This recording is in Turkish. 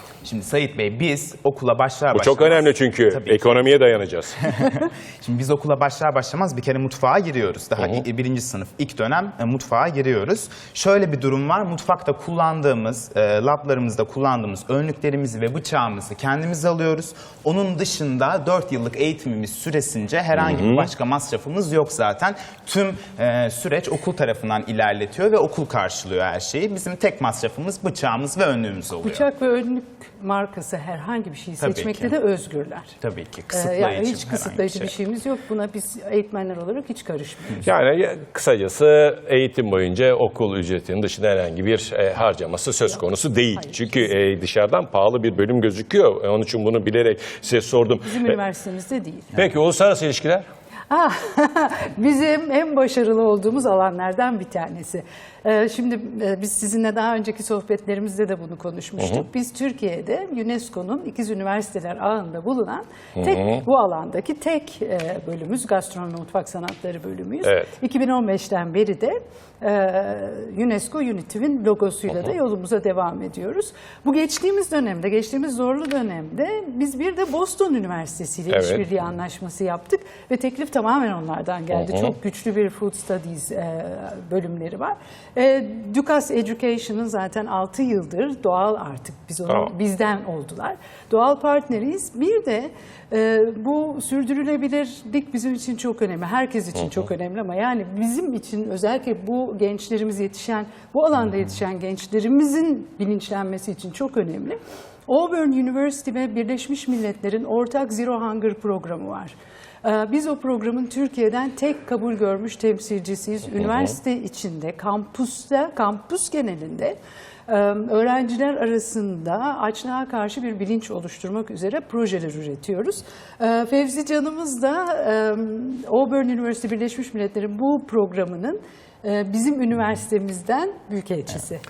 Şimdi Sayit Bey biz okula başlar Bu başlamaz... çok önemli çünkü Tabii ki. ekonomiye dayanacağız. Şimdi biz okula başlar başlamaz bir kere mutfağa giriyoruz. Daha i- birinci sınıf ilk dönem e, mutfağa giriyoruz. Şöyle bir durum var. Mutfakta kullandığımız, e, lablarımızda kullandığımız önlüklerimizi ve bıçağımızı kendimiz alıyoruz. Onun dışında 4 yıllık eğitimimiz süresince herhangi bir başka masrafımız yok zaten. Tüm e, süreç okul tarafından ilerletiyor ve okul karşılıyor her şeyi. Bizim tek masrafımız bıçağımız ve önlüğümüz oluyor. Bıçak ve önlük markası herhangi bir şeyi Tabii seçmekte ki. de özgürler. Tabii ki Ee, kısıtlayıcı. yani hiç kısıtlayıcı bir şey. şeyimiz yok. Buna biz eğitmenler olarak hiç karışmıyoruz. Yani kısacası eğitim boyunca okul ücretinin dışında herhangi bir e, harcaması söz konusu değil. Çünkü e, dışarıdan pahalı bir bölüm gözüküyor. E, Onun için bunu bilerek size sordum. Bizim E, üniversitemizde değil. Peki uluslararası ilişkiler? Ah, Bizim en başarılı olduğumuz alanlardan bir tanesi. Ee, Şimdi e, biz sizinle daha önceki sohbetlerimizde de bunu konuşmuştuk. Biz Türkiye'de UNESCO'nun ikiz üniversiteler ağında bulunan tek bu alandaki tek e, bölümümüz gastronomi mutfak sanatları bölümüyüz. Evet. 2015'ten beri de e, UNESCO UNITIV'in logosuyla da yolumuza devam ediyoruz. Bu geçtiğimiz dönemde, geçtiğimiz zorlu dönemde biz bir de Boston Üniversitesi ile Evet. işbirliği anlaşması yaptık ve teklif tamamen onlardan geldi. Çok güçlü bir Food Studies e, bölümleri var. E, Dukas Education'ın zaten 6 yıldır doğal artık biz onu Tamam. bizden oldular. Doğal partneriyiz. Bir de e, bu sürdürülebilirlik bizim için çok önemli. Herkes için çok önemli ama yani bizim için özellikle bu gençlerimiz yetişen, bu alanda yetişen gençlerimizin bilinçlenmesi için çok önemli. Auburn University ve Birleşmiş Milletler'in ortak Zero Hunger programı var. Ee, Biz o programın Türkiye'den tek kabul görmüş temsilcisiyiz. Üniversite içinde, kampüste, kampüs genelinde e, öğrenciler arasında açlığa karşı bir bilinç oluşturmak üzere projeler üretiyoruz. Ee, Fevzi Canımız da e, Auburn Üniversitesi Birleşmiş Milletler'in bu programının bizim üniversitemizden büyükelçisi.